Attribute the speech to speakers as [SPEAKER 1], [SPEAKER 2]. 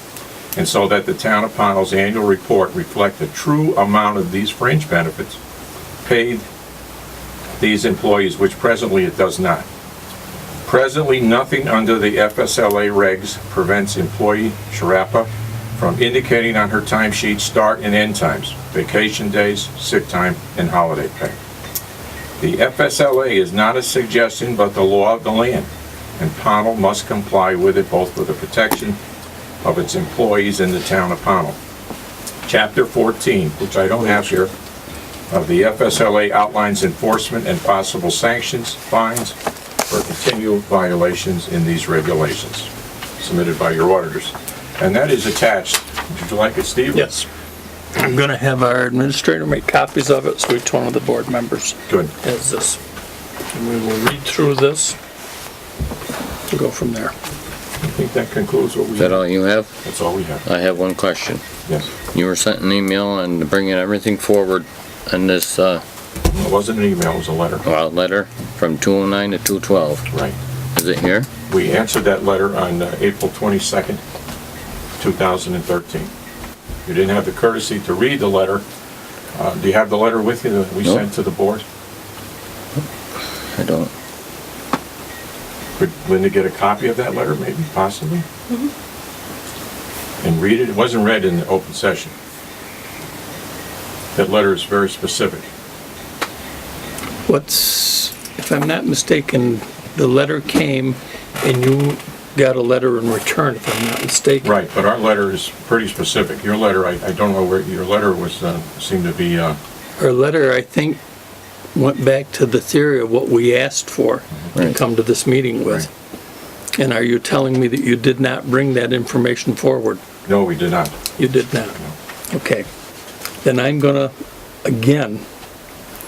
[SPEAKER 1] and so that the town of Pownell's annual report reflect the true amount of these fringe benefits paid these employees, which presently it does not. Presently, nothing under the FSLA regs prevents employee Sharapa from indicating on her timesheet start and end times, vacation days, sick time, and holiday pay. The FSLA is not a suggestion but the law of the land, and Pownell must comply with it both for the protection of its employees and the town of Pownell. Chapter 14, which I don't have here, of the FSLA outlines enforcement and possible sanctions, fines, for continual violations in these regulations submitted by your auditors. And that is attached. Would you like it, Steve?
[SPEAKER 2] Yes. I'm going to have our administrator make copies of it, so each one of the board members
[SPEAKER 1] Good.
[SPEAKER 2] has this. And we will read through this and go from there.
[SPEAKER 1] I think that concludes what we,
[SPEAKER 3] Is that all you have?
[SPEAKER 1] that's all we have.
[SPEAKER 3] I have one question.
[SPEAKER 1] Yes.
[SPEAKER 3] You were sent an email and bringing everything forward on this, uh,
[SPEAKER 1] It wasn't an email, it was a letter.
[SPEAKER 3] well, letter from 209 to 212.
[SPEAKER 1] Right.
[SPEAKER 3] Is it here?
[SPEAKER 1] We answered that letter on uh, April 22nd, 2013. You didn't have the courtesy to read the letter. Uh, Do you have the letter with you that we
[SPEAKER 3] No.
[SPEAKER 1] sent to the board?
[SPEAKER 3] I don't,
[SPEAKER 1] Could Linda get a copy of that letter, maybe, possibly? And read it? It wasn't read in the open session. That letter is very specific.
[SPEAKER 2] What's, if I'm not mistaken, the letter came and you got a letter in return, if I'm not mistaken.
[SPEAKER 1] Right, but our letter is pretty specific. Your letter, I I don't know where, your letter was, uh, seemed to be, uh,
[SPEAKER 2] Our letter, I think, went back to the theory of what we asked for and
[SPEAKER 3] Right.
[SPEAKER 2] come to this meeting with. And are you telling me that you did not bring that information forward?
[SPEAKER 1] no, we did not.
[SPEAKER 2] You did not? Okay. Then I'm gonna, again,